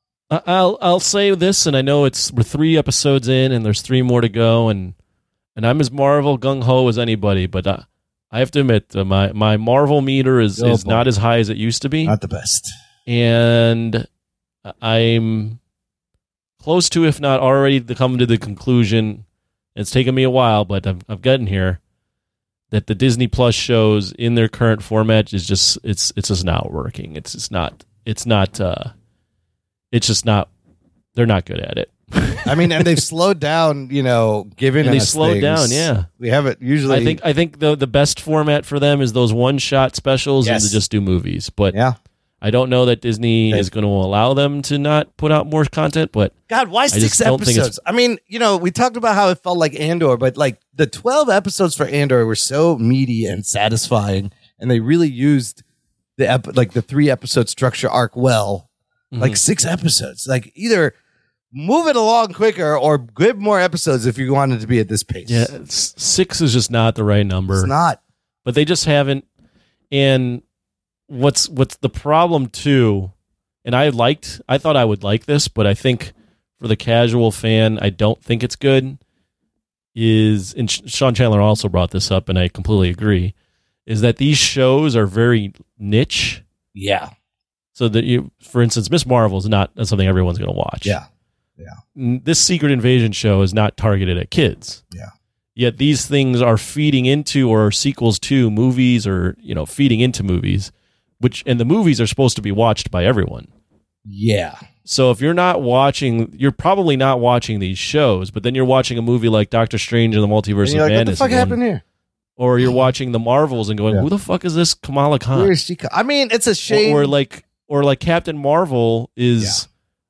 I- I'll I'll say this, and I know it's we're three episodes in, and there's three more to go, and and I'm as Marvel gung ho as anybody, but uh, I have to admit uh, my my Marvel meter is Oh, is boy. not as high as it used to be, Not the best. and I'm close to, if not already, to come to the conclusion. It's taken me a while, but I've I've gotten here that the Disney Plus shows in their current format is just it's it's just not working. It's just not it's not uh it's just not they're not good at it. I mean, and they've slowed down. You know, giving And they slowed things. down, yeah. we haven't usually. I think I think the the best format for them is those one shot specials and to just do movies. But yeah, I don't know that Disney is going to allow them to not put out more content. But God, why I six just don't think episodes? I mean, you know, we talked about how it felt like Andor, but like the twelve episodes for Andor were so meaty and satisfying, and they really used the ep- like the three episode structure arc well. Like Mhm. six episodes, like either move it along quicker or give more episodes if you wanted to be at this pace. Yeah, six is just not the right number. It's not. But they just haven't. And what's what's the problem too? And I liked, I thought I would like this, but I think for the casual fan, I don't think it's good. Is and Sean Chandler also brought this up, and I completely agree. Is that these shows are very niche. Yeah. So that you, for instance, Miss Marvel is not something everyone's going to watch. Yeah. N- This Secret Invasion show is not targeted at kids. Yeah. Yet these things are feeding into or sequels to movies or, you know, feeding into movies, which, and the movies are supposed to be watched by everyone. Yeah. So if you're not watching, you're probably not watching these shows, but then you're watching a movie like Doctor Strange and the Multiverse And of like, what the fuck going- happened here? Or you're watching the Marvels and going, who the fuck is this Kamala Khan? Where is she? I mean, it's a shame. Or, or like, or like Captain Marvel is.